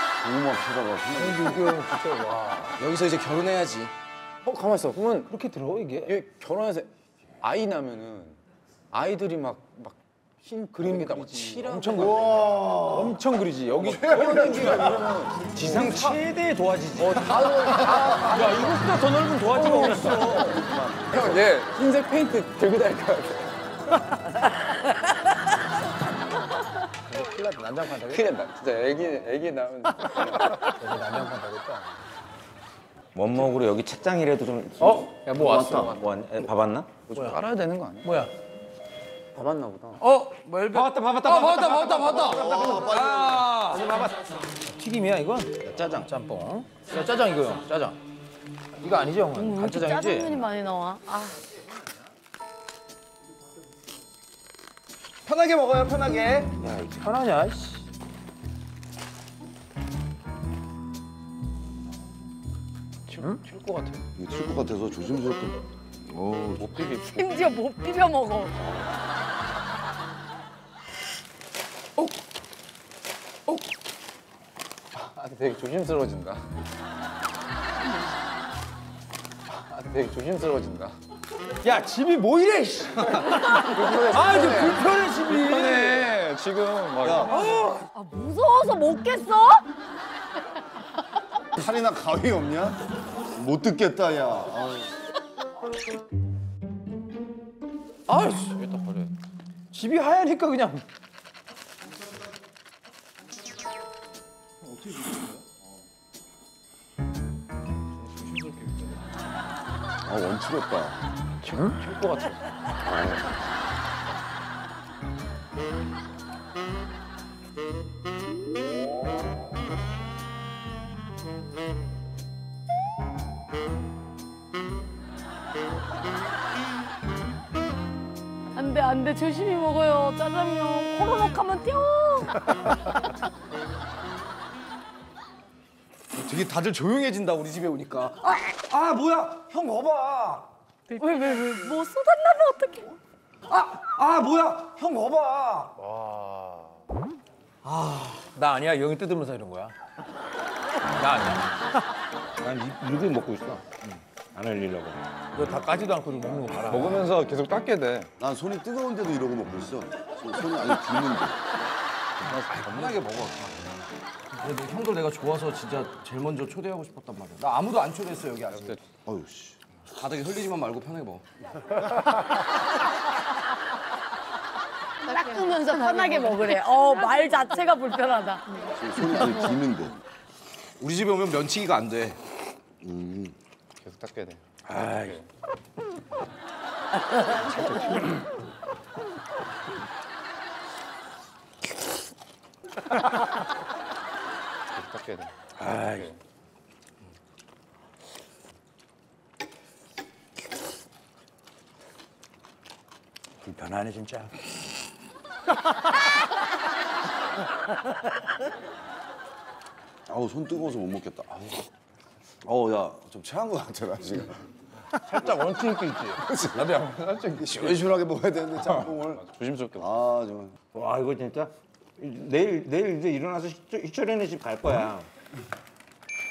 고구마 캐다가 성공. 진짜 와. 여기서 이제 결혼해야지 어 가만 있어. 그러면 그렇게 들어 이게? 얘 결혼해서 아이 나면은 아이들이 막막 흰 그림에다 막 칠하고 엄청 그리 엄청 그리지 여기 아니면 지상 최대 도화지지. 어, 다, 다, 야 이것보다 더 넓은 도화지가 어딨어. 형, 얘 흰색 페인트 들고 다닐 것 같아. 난장판 되겠다. 큰일 나. 진짜 애기, 애기 나면. 난장판 되겠다. 원목으로 여기 책장이라도 좀. 어? 야 뭐 왔어? 뭐 왔- 에, 밥 왔나? 뭐좀 깔아야 되는 거 아니야? 뭐야? 다 봤나 보다. 어? 뭐 봐봤다 봐봤다 봐봤다 봐봤다 봐봤다. 아, 봐봐. 튀김이야 이건? 짜장. 짬뽕. 야 짜장 이거요. 짜장. 이거 아니죠 형은? 왜 이렇게 짜장면이 간짜장이지? 많이 나와? 아, 편하게 먹어요 편하게 야 이게 편하냐? 씨. 칠것 같아. 이거 칠것 같아서 조심스럽게. 어, 못 비비. 심지어 못 비벼 먹어. 아, 되게 조심스러워진다. 아, 되게 조심스러워진다. 야 집이 뭐 이래? 씨. 아 이제 불편해 집이. 네, 지금 막. 아, 무서워서 못 겠어? 칼이나 가위 없냐? 못 듣겠다 야. 아이씨. 버려. 집이 하얘니까 그냥. 아 원치겠다. 칠것 같아. 안 돼, 안 돼. 조심히 먹어요. 짜장면. 코로나 가면 띵! 되게 다들 조용해진다 우리 집에 오니까 아, 아 뭐야 형 거봐 왜, 왜, 왜? 뭐 쏟았나 봐, 어떡해. 아, 아 뭐야 형 거봐 나 아니야 영이 뜯으면서 이런 거야. 나 아니야. 난 이- 이거 먹고 있어. 안 흘리려고. 너다 까지도 않고 먹는 거 봐라. 먹으면서 계속 닦게 돼. 난 손이 뜨거운데도 이러고 먹고 있어. 손- 손이 아직 비는데. 편하게 먹어 그래도 형들 내가 좋아서 진짜 제일 먼저 초대하고 싶었단 말이야 나 아무도 안 초대했어 여기 아직 아유 씨. 바닥에 흘리지만 말고 편하게 먹어 닦으면서 편하게 먹으래. 어, 말 자체가 불편하다. 손이 비는데. 우리 집에 오면 면치기가 안돼 계속 닦게 돼. 계속 닦게 돼. 불편하네 진짜. 아우 손 뜨거워서 못 먹겠다. 아우. 어우 야좀 체한 것 같아 나 지금. 살짝 원투니까 있지. 나도 양 살짝 시원시원하게 먹어야 되는데 짬뽕을. 조심스럽게. 아 정말. 와 이거 진짜 내일 내일 이제 일어나서 희철, 희철이네 집 갈 거야.